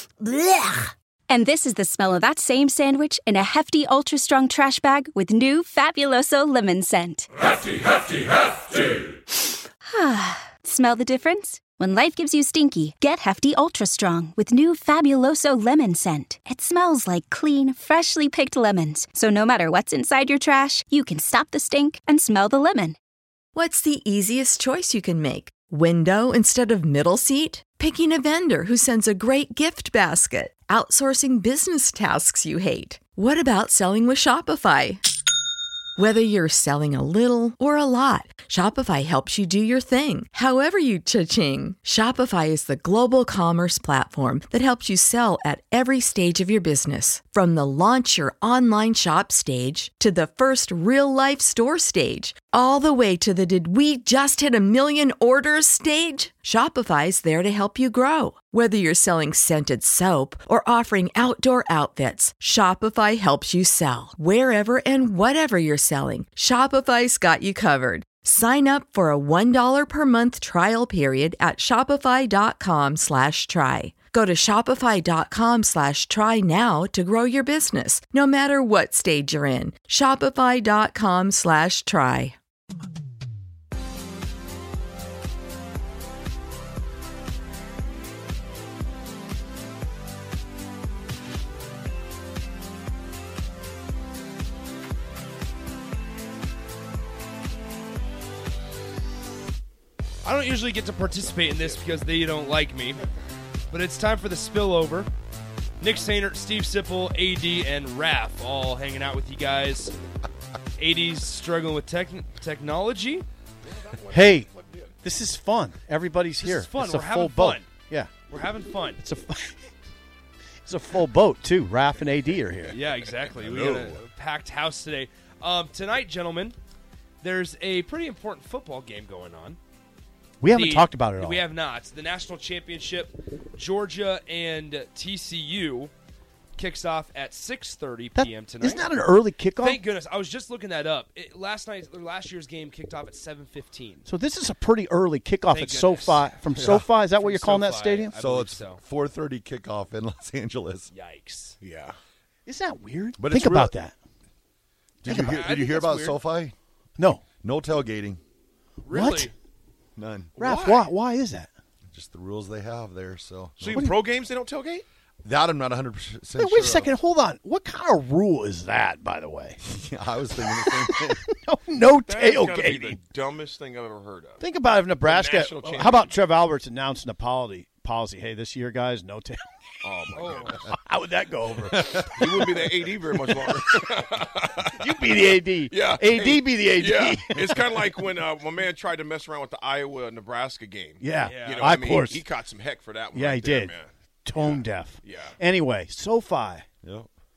Blech! And this is the smell of that same sandwich in a hefty, ultra strong trash bag with new Fabuloso lemon scent. Hefty, hefty, hefty! Smell the difference? When life gives you stinky, get hefty, ultra strong with new Fabuloso lemon scent. It smells like clean, freshly picked lemons. So no matter what's inside your trash, you can stop the stink and smell the lemon. What's the easiest choice you can make? Window instead of middle seat? Picking a vendor who sends a great gift basket? Outsourcing business tasks you hate? What about selling with Shopify? Whether you're selling a little or a lot, Shopify helps you do your thing, however you cha-ching. Shopify is the global commerce platform that helps you sell at every stage of your business. From the launch your online shop stage to the first real life store stage, all the way to the did we just hit a million orders stage? Shopify's there to help you grow. Whether you're selling scented soap or offering outdoor outfits, Shopify helps you sell. Wherever and whatever you're selling, Shopify's got you covered. Sign up for a $1 per month trial period at shopify.com slash try. Go to shopify.com slash try now to grow your business, no matter what stage you're in. Shopify.com slash try. I don't usually get to participate in this because they don't like me, but it's time for the spillover. Nick Sainert, Steve Sipple, AD, and Raph all hanging out with you guys. AD's struggling with tech- technology. Hey, this is fun. Everybody's here. is fun. It's a We're having full boat. fun. Yeah, We're having fun. it's a it's a full boat too. Raph and AD are here. Yeah, exactly. We got a packed house today. Um, tonight, gentlemen, there's a pretty important football game going on. We haven't the- talked about it all. We have not. The national championship, Georgia and TCU, kicks off at 6:30 That- p.m. tonight. Isn't that an early kickoff? Thank goodness. I was just looking that up. It, last night, or last year's game kicked off at 7:15. so this is a pretty early kickoff Thank at goodness. SoFi. From SoFi, is that From what you're calling that SoFi. stadium? I So believe it's so. 4:30 kickoff in Los Angeles. Yikes! Yeah. Isn't that weird? But Think it's real- about that. Did you hear, I did you think hear that's about weird. SoFi? No, No tailgating. Really? What? None. Raph, why? Why is that? Just the rules they have there. So, So even pro games, they don't tailgate? that I'm not 100 percent sure. Hey, wait a of. second. Hold on. What kind of rule is that, by the way? Yeah, I was thinking the same thing. Oh, no That's gotta be the tailgating. dumbest thing I've ever heard of. Think about if Nebraska. National How about Trev Alberts announcing a policy? Policy. Hey, this year, guys, no tail. Oh my god, How would that go over? he wouldn't be that AD very much longer. you be the AD. Yeah. AD be the AD. yeah, it's kind of like when uh, my man tried to mess around with the Iowa Nebraska game. Yeah. you know, Of what I mean, course. he caught some heck for that one. Yeah, right he there, did. man. Tone deaf. Yeah. Anyway, SoFi, Yep.